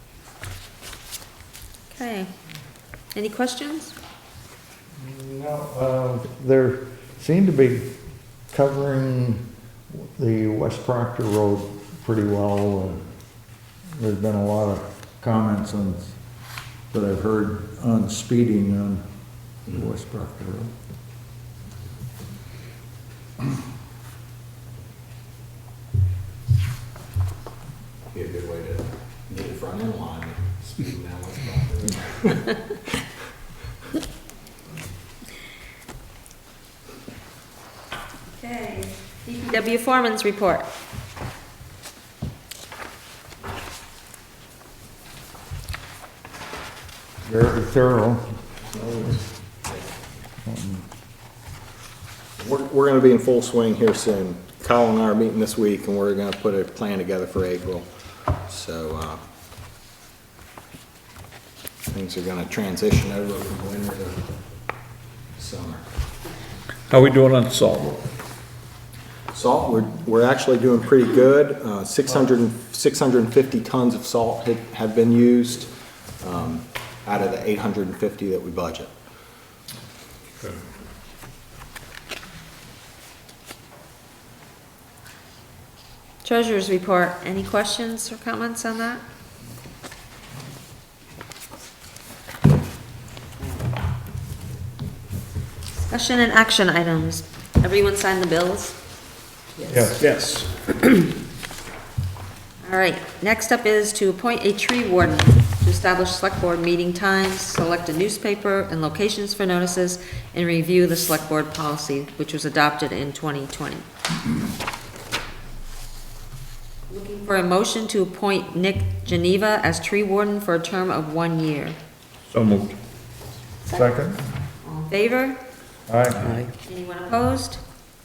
Okay. Any questions? No, uh, there seemed to be covering the West Proctor Road pretty well. and There's been a lot of comments on, that I've heard on speeding on the West Proctor Road. Be a good way to get in front of the line, speed down what's proper. Okay. DPW foreman's report. Very thorough. We're, we're gonna be in full swing here soon. Kyle and I are meeting this week, and we're gonna put a plan together for April, so, uh, things are gonna transition over from winter to summer. How we doing on salt? Salt, we're, we're actually doing pretty good. Uh, 600, and- 650 tons of salt had- have been used um, out of the 850 that we budget. Treasurer's report. Any questions or comments on that? Discussion and action items. Everyone signed the bills? Yes. All right, next up is to appoint a tree warden to establish select board meeting times, select a newspaper and locations for notices, and review the select board policy, which was adopted in 2020. Looking for a motion to appoint Nick Geneva as tree warden for a term of one year. So moved. Second? All in favor? Aye. Anyone opposed?